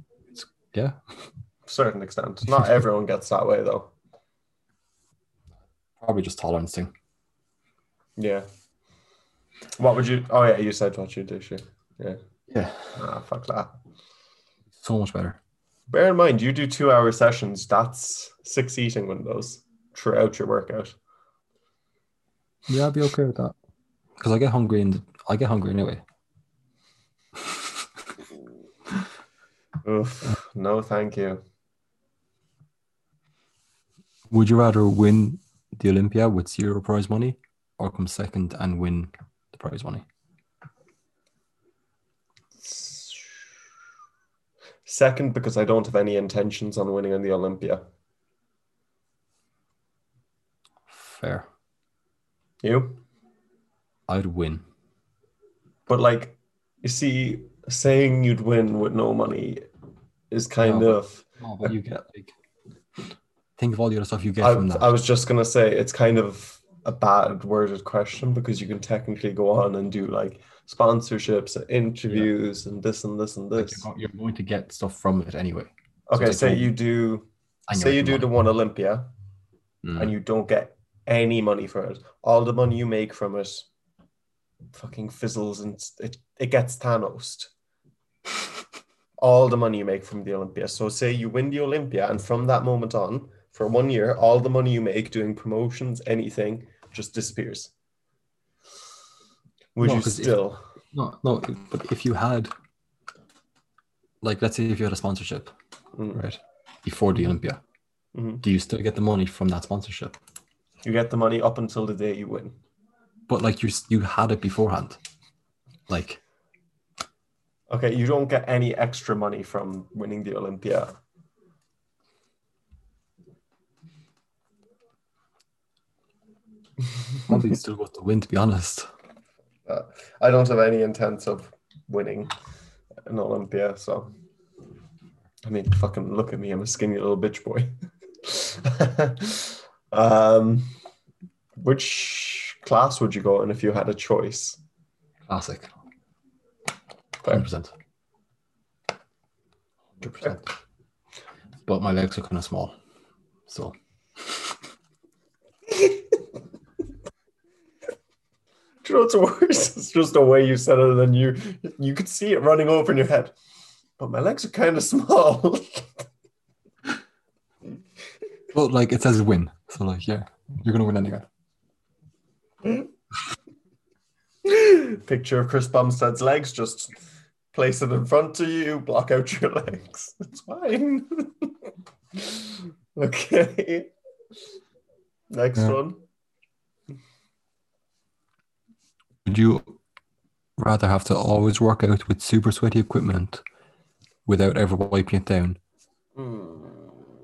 It's, yeah, certain extent. Not everyone gets that way though. probably just tolerance thing. Yeah. What would you? Oh yeah, you said what you do. Shit. Yeah. Yeah, Ah, fuck that. so much better. Bear in mind, you do two-hour sessions. That's six eating windows throughout your workout. Yeah, I'd be okay with that. Because I get hungry and I get hungry anyway. Oof, no, thank you. Would you rather win the Olympia with zero prize money or come second and win the prize money? Second, because I don't have any intentions on winning in the Olympia. Fair. You? I'd win. But like, you see, saying you'd win with no money is kind No. of. Oh, but you get like think of all the other stuff you get I, from that. I was just gonna say it's kind of a bad worded question because you can technically go on and do like sponsorships and interviews and this and this and Like, this. you're, go- you're going to get stuff from it anyway. Okay, it's say like- you do And say you you're do the making one Olympia money. and you don't get any money for it. All the money you make from it fucking fizzles and s- it, it gets Thanosed. All the money you make from the Olympia. So say you win the Olympia and from that moment on, for one year, all the money you make doing promotions, anything, just disappears. Would No, you 'cause if- still? No, no, but if you had, like, let's say if you had a sponsorship, Mm. right, before the Olympia, Mhm. do you still get the money from that sponsorship? You get the money up until the day you win. But like you, s- you had it beforehand. Like, Okay, you don't get any extra money from winning the Olympia. probably you still got the win, to be honest. Uh, I don't have any intent of winning an Olympia, so I mean, fucking look at me, I'm a skinny little bitch boy. um, which class would you go in if you had a choice? Classic. Fair. 100%. 100%. But my legs are kind of small. So, Do you know what's worse? It's just the way you said it, and then you you could see it running over in your head. But my legs are kind of small. well, like it says win. So, like, yeah, you're going to win anyway. Picture of Chris Bumstead's legs, just place it in front of you, block out your legs. It's fine. okay. Next Yeah. one. Would you rather have to always work out with super sweaty equipment without ever wiping it down, Hmm.